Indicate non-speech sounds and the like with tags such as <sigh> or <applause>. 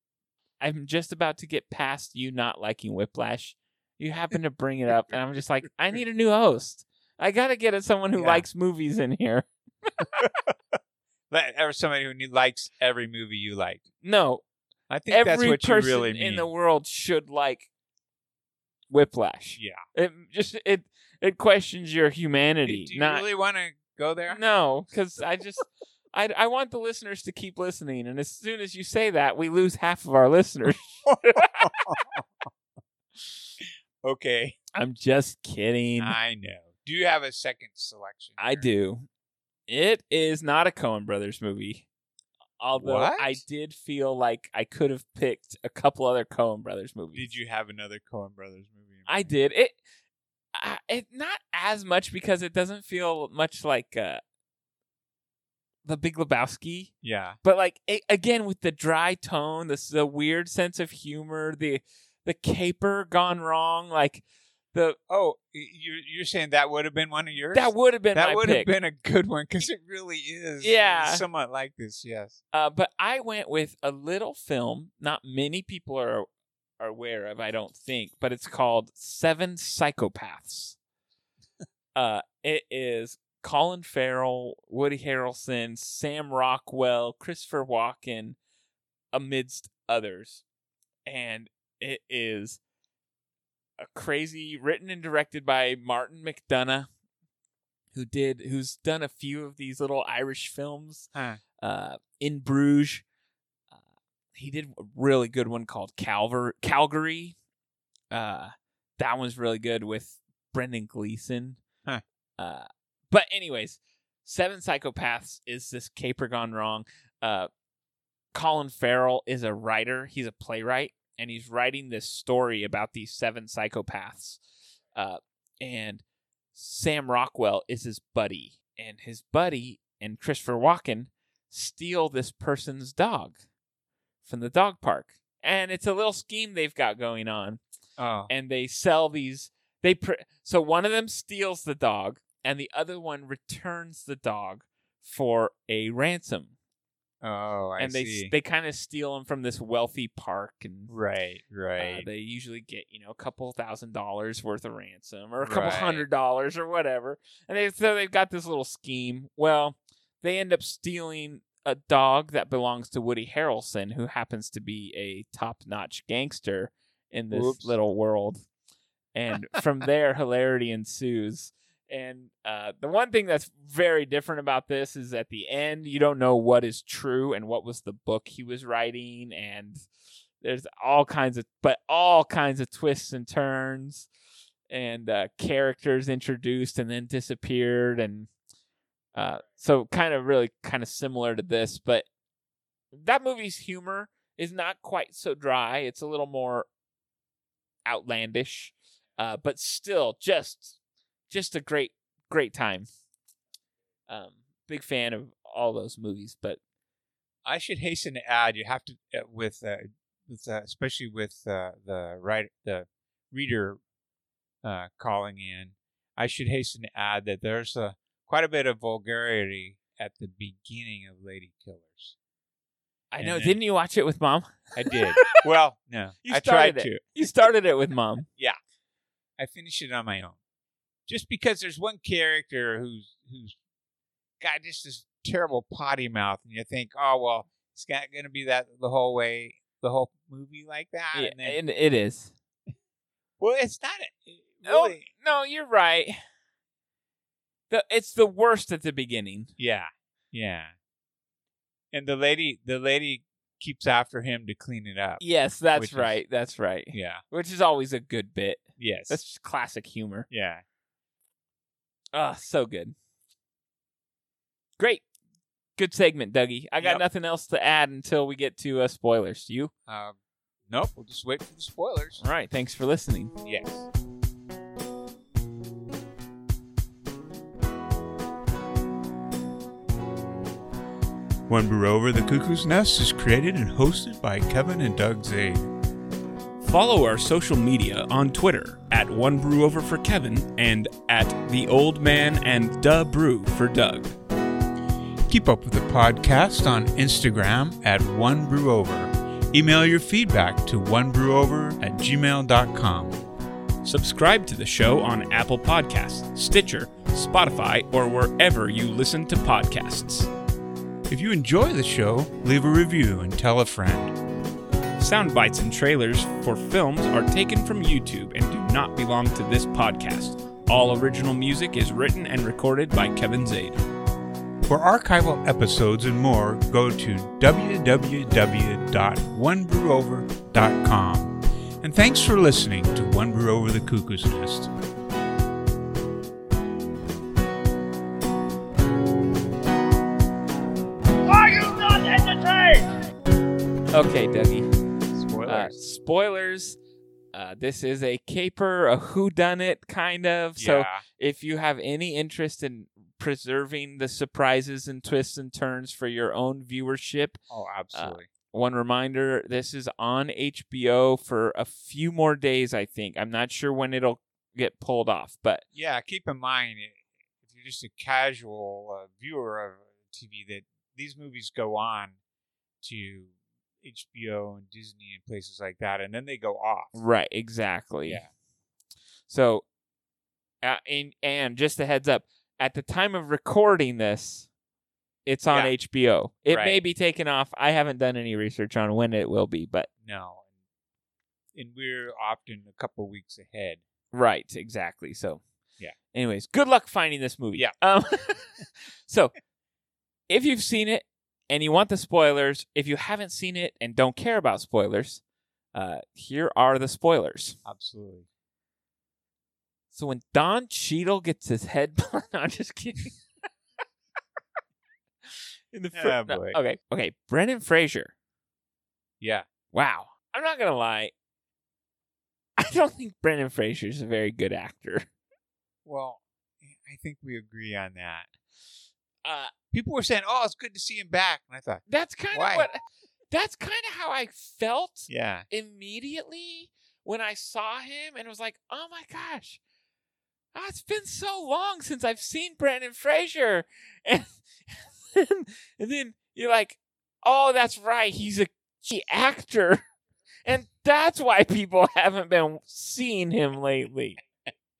I'm just about to get past you not liking Whiplash. You happen to bring it up, and I'm just like, <laughs> I need a new host. I gotta get someone who Yeah. likes movies in here. Like, Or somebody who knew- likes every movie you like. No, I think that's every what you person really mean. in the world should like Whiplash. yeah. It just it it questions your humanity. Do you not really <laughs> want to go there? no, because I just I I want the listeners to keep listening, and as soon as you say that, we lose half of our <laughs> listeners. Mm-hmm. Okay. I'm just kidding. I, I know. Do you have a second selection? here? do. It is not a Coen Brothers movie. Although What? I did feel like I could have picked a couple other Coen Brothers movies. Did you have another Coen Brothers movie? in I mind? did. It I, it, not as much because it doesn't feel much like uh, the Big Lebowski, Yeah. but like a again with the dry tone, this the weird sense of humor, the the caper gone wrong, like the Oh, y- you're you're saying that would have been one of yours? that would have been that my would pick. have been a good one because it really is. Yeah. Somewhat like this. Yes. Uh, but I went with a little film not many people are are aware of, I don't think, but it's called Seven Psychopaths. uh, it is Colin Farrell, Woody Harrelson, Sam Rockwell, Christopher Walken, amidst others, and it is a crazy written and directed by Martin McDonough, who did who's done a few of these little Irish films Huh. uh, in Bruges. Uh, he did a really good one called Calver- Calgary. Uh, that one's really good with Brendan Gleeson. Huh. Uh, but anyways, Seven Psychopaths is this caper gone wrong. Uh, Colin Farrell is a writer. He's a playwright, and he's writing this story about these seven psychopaths. Uh, and Sam Rockwell is his buddy, and his buddy and Christopher Walken steal this person's dog from the dog park. And it's a little scheme they've got going on Oh. and they sell these they pr- so one of them steals the dog and the other one returns the dog for a ransom Oh, I and they see. they kind of steal him from this wealthy park and right. uh, Right. they usually get you know a couple thousand dollars worth of ransom or a couple Right. hundred dollars or whatever and they, so they've got this little scheme well they end up stealing a dog that belongs to woody harrelson who happens to be a top-notch gangster in this Whoops. little world and from there hilarity ensues and uh, the one thing that's very different about this is at the end you don't know what is true and what was the book he was writing and there's all kinds of but all kinds of twists and turns and uh, characters introduced and then disappeared and uh, so kind of really kind of similar to this but that movie's humor is not quite so dry it's a little more outlandish uh, but still just just a great great time um, big fan of all those movies but I should hasten to add, you have to uh, with uh, with uh, especially with uh, the right the reader uh, calling in. I should hasten to add that there's a quite a bit of vulgarity at the beginning of Lady Killers. i And know then- didn't you watch it with mom <laughs> I did. well, no, You I started tried to. you started it with mom <laughs> I finished it on my own, just because there's one character who's who's got just this terrible potty mouth, and you think, oh well, it's not going to be that the whole way, the whole movie like that. Yeah, and then- and it is. Well, it's not a, it Oh. really. No, you're right. The, it's the worst at the beginning. Yeah, yeah. And the lady, the lady keeps after him to clean it up. Yes, that's Which is- right. that's right. Yeah. Which is always a good bit. Yes. That's just classic humor. yeah. Ah, so good. Great. Good segment, Dougie. I got Yep. nothing else to add until we get to uh, spoilers. You? Um, nope. We'll just wait for the spoilers. All right. Thanks for listening. Yes. One Brew Over the Cuckoo's Nest is created and hosted by Kevin and Doug Zade. Follow our social media on Twitter at One Brew Over for Kevin and at The Old Man and Da Brew for Doug. Keep up with the podcast on Instagram at One Brew Over. Email your feedback to onebrewover at gmail.com. Subscribe to the show on Apple Podcasts, Stitcher, Spotify, or wherever you listen to podcasts. If you enjoy the show, leave a review and tell a friend. Sound bites and trailers for films are taken from YouTube and do not belong to this podcast. All original music is written and recorded by Kevin Zade. For archival episodes and more, go to www.onebrewover.com. And thanks for listening to One Brew Over the Cuckoo's Nest. Okay, Dougie. Uh, Spoilers. Uh, spoilers. Uh, this is a caper, a whodunit kind of. So Yeah. if you have any interest in preserving the surprises and twists and turns for your own viewership, Oh, absolutely. one reminder this is on HBO for a few more days, I think. I'm not sure when it'll get pulled off, but yeah, keep in mind i- if you're just a casual uh, viewer of TV that these movies go on to HBO and Disney and places like that, and then they go off. right, exactly. Yeah. So, uh, and, and just a heads up at the time of recording this, it's on Yeah. HBO. It may Right. be taken off. I haven't done any research on when it will be, but No, and we're often a couple weeks ahead. Right, exactly. So, Yeah. Anyways, good luck finding this movie. Yeah. Um, <laughs> so, if you've seen it and you want the spoilers, if you haven't seen it and don't care about spoilers, uh, here are the spoilers. Absolutely. So when Don Cheadle gets his head, <laughs> blown- no, I'm just kidding. In the fir- Ah, no, boy. okay, okay, Brendan Fraser. Yeah. Wow, I'm not gonna lie. <laughs> I don't think Brendan Fraser's a very good actor. Well, I think we agree on that. Uh, People were saying, "Oh, it's good to see him back," and I thought, That's kind of Why? what. That's kind of how I felt "Yeah, immediately when I saw him, and was like, "Oh my gosh, Ah, it's been so long since I've seen Brandon Fraser," <laughs> and, and then you're like, "Oh, that's right, he's a key actor," <laughs> and that's why people <laughs> haven't been seeing him lately.